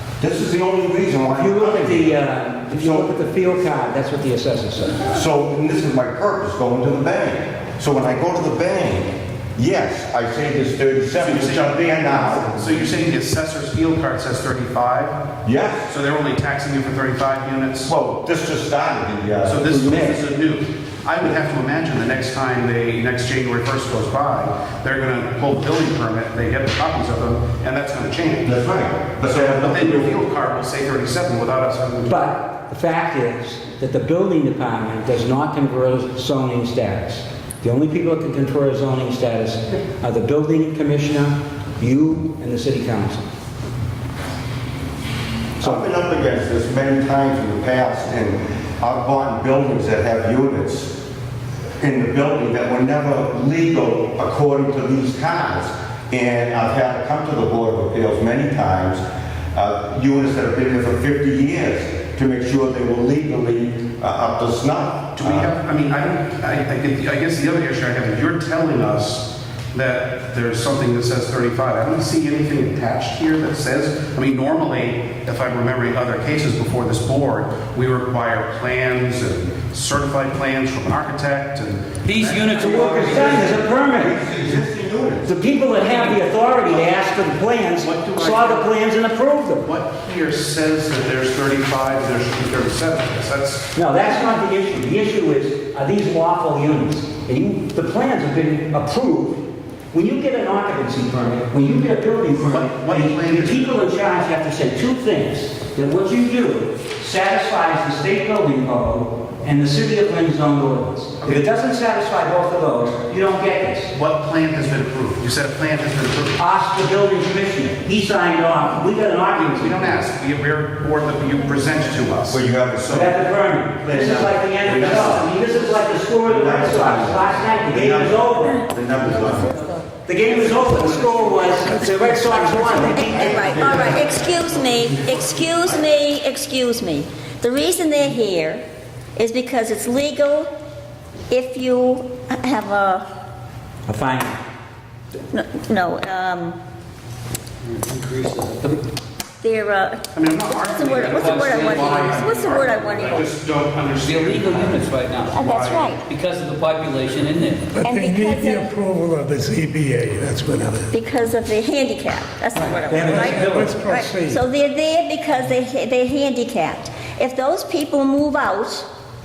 This is the only reason why. If you look at I'm- the, uh, if you look at the field card, that's what the assessor said. So, and this is my purpose, going to the bank. So when I go to the bank, yes, I say there's 37, you're which saying- are there now. So you're saying the assessor's field card says 35? Yes, So they're only taxing you for 35 units? well, this just started, the, So uh, this May. this is a new, I would have to imagine the next time they, next January 1st goes by, they're going to pull the building permit, they get the copies of them, and that's going to change. that's right. But they have But nothing then to your do. field card will say 37 without us having to... But the fact is that the building department does not confer zoning status. The only people that can confer zoning status are the building commissioner, you, and the city council. So I've been up against this many times in the past, and I've bought buildings that have units in the building that were never legal according to these cards. And I've had to come to the Board of Appeals many times, uh, units that have been there for 50 years, to make sure they were legally uh, up to snuff. Do we have, I mean, I don't, I, I get the- I guess the other issue I have is you're telling us that there's something that says 35. I don't see anything attached here that says, I mean, normally, if I'm remembering other cases before this board, we require plans and certified plans from an architect and. These units The are work is already, done, there's a permit. These Existing units. The people that have the authority to ask for the plans What do I- saw the plans and approved them. What here says that there's 35, there should be 37? Because That's, No, that's not the issue. The issue is, are these lawful units? And you, the plans have been approved. When you get an occupancy permit, when you get a building permit, What- what plan the is it? people in charge have to say two things. That what you do satisfies the state building code and the city of Lynn's own ordinance. If it doesn't satisfy both of those, you don't get this. what plan has been approved? You said a plan has been approved. Ask the building commissioner. He signed off. We got an occupancy. We don't ask, we are board that you present to us. Well, Uh, you have a So that's a permit. This is like the end of the road. I mean, this is like the score of the Red Sox. Last night, the game was over. The numbers on it. The game was over. The score was, the Red Sox won. They beat them. Right, all right, excuse me, excuse me, excuse me. The reason they're here is because it's legal if you have a, A fine. no, um, they're, uh, I mean, I'm not what's the arguing. word, what's the word I want to use? What's the word I want to I use? just don't the understand. illegal units right now Uh, That's right, because of the population in there. And But they need because the of- approval of the ZBA, that's what it is. because of the handicap, that's the word I They have want, a right? Let's disability. Right, proceed. so they're there because they, they're handicapped. If those people move out,